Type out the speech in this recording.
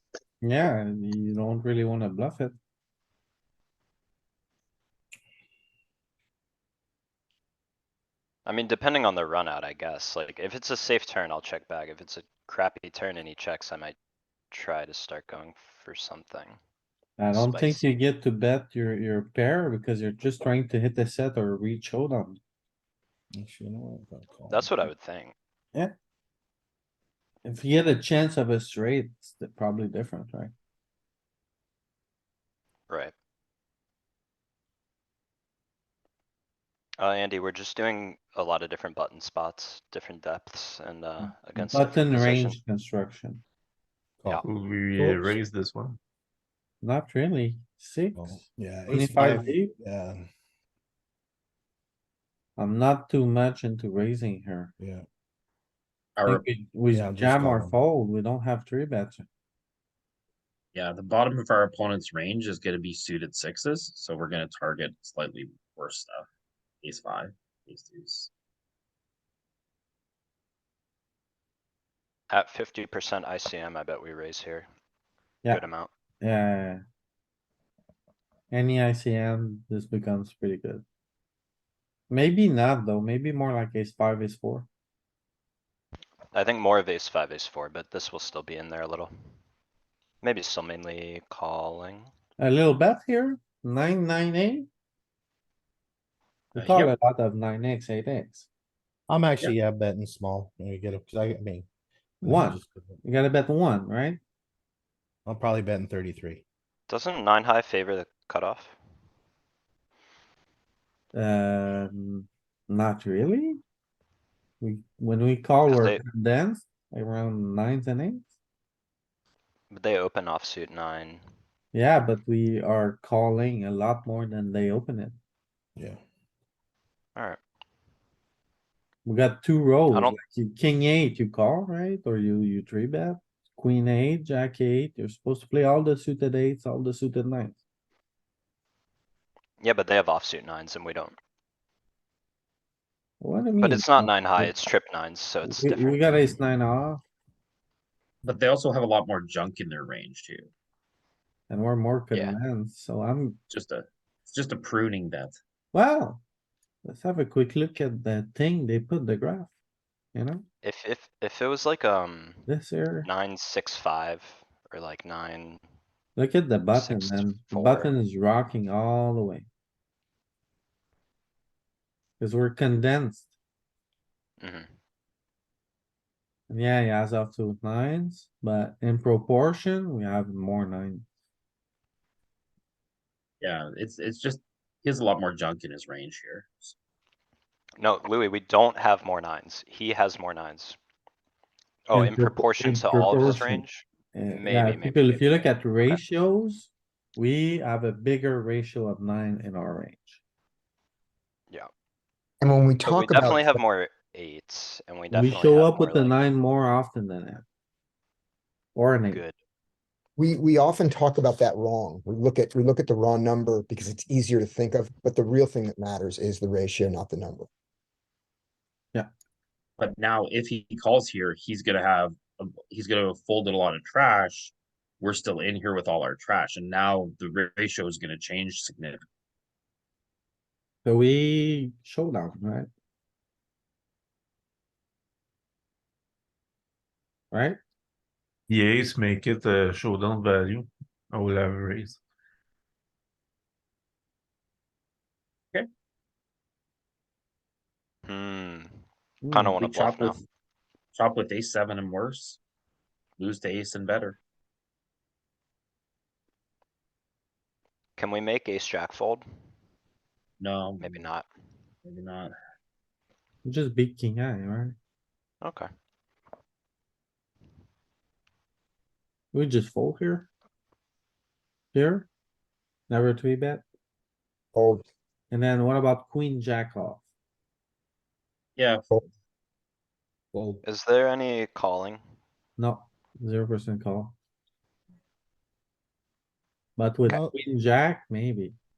Yeah, and you don't really wanna bluff it. I mean, depending on the run out, I guess. Like, if it's a safe turn, I'll check back. If it's a crappy turn and he checks, I might try to start going for something. I don't think Spicy. you get to bet your, your pair because you're just trying to hit the set or reach showdown. Actually, you know what, I'm gonna call That's it. what I would think. If you get a chance of a straight, it's di- probably different, right? Right. Uh, Andy, we're just doing a lot of different button spots, different depths and, uh, against. different Mm. Button position. range construction, Call. Will we uh, Oops. raise this one? not really, six, Call. Yeah, ace twenty-five five, deep, yeah, I'm not too much into raising here. yeah, I Our, think We Yeah, we I'm just jam or calling. fold, we don't have three bets, yeah, the bottom of our opponent's range is gonna be suited sixes, so we're gonna target slightly worse stuff. Ace five, ace deuce. At fifty percent ICM, I bet we raise here. Yeah. Good amount. yeah. Any ICM, this becomes pretty good. Maybe not though, maybe more like ace five, ace four. I think more of ace five, ace four, but this will still be in there a little. Maybe still mainly calling. A little bet here, nine, nine, eight. We Uh, call a yep. lot of nine X, eight X. I'm actually, yeah, betting small, when you get it, cause I, I mean. Mm-hmm. I'm One. just- You gotta bet one, right? I'm probably betting thirty-three, Doesn't nine high favor the cutoff? Um, not really. We, when we call, Cause we're they- condensed around nines and eights. But They open offsuit nine. Yeah, but we are calling a lot more than they open it. yeah. Alright, We got two rows, don't- like you- king eight, you call, right? Or you, you three bet, queen eight, jack eight, you're supposed to play all the suited eights, all the suited nines. yeah, but they have offsuit nines and we don't. What do you mean? But it's not no? nine high, We- it's trip nines, so it's we- We different. got ace nine off But they also have a lot more junk in their range too. and we're more Yeah. condensed, so I'm, Just a, it's just a pruning bet. well. Let's have a quick look at the thing they put the graph, you know, If, if, if it was like, um, this here, nine, six, five, or like nine, look at the button Six, and the four. button is rocking all the way. Cause we're condensed. mhm, And Yeah, he has up to nines, but in proportion, we have more nine. Yeah, it's, it's just, he has a lot more junk in his range here. no, Louis, we don't have more nines, he has more nines. Oh, In in propor- in proportion to all of his proportion. range? Uh, Maybe, yeah, maybe, people, if maybe. you look at ratios, we have a bigger ratio of nine in our range. And when we But we talk about, definitely have more eights and we We definitely have show up more with the like nine more often than that. Or an eight. good. we, we often talk about that wrong. We look at, we look at the raw number because it's easier to think of, but the real thing that matters is the ratio, not the number. But now if he calls here, he's gonna have, a- he's gonna have folded a lot of trash. We're still in here with all our trash and now the ra- ratio is gonna change significantly. So we showdown, right? Right? The ace make it a showdown value. I will have a raise. Hmm, Hmm, kinda wanna We chop bluff now. with, chop with ace seven and worse. Lose to ace and better. Can we make ace jack fold? No, Maybe not. maybe not. Just big king high, right? Okay, We just fold here. Here. Never three bet. Fold, And then what about queen jack off? Yeah, Well. is there any calling? No, zero percent call. But with Okay. queen jack, maybe.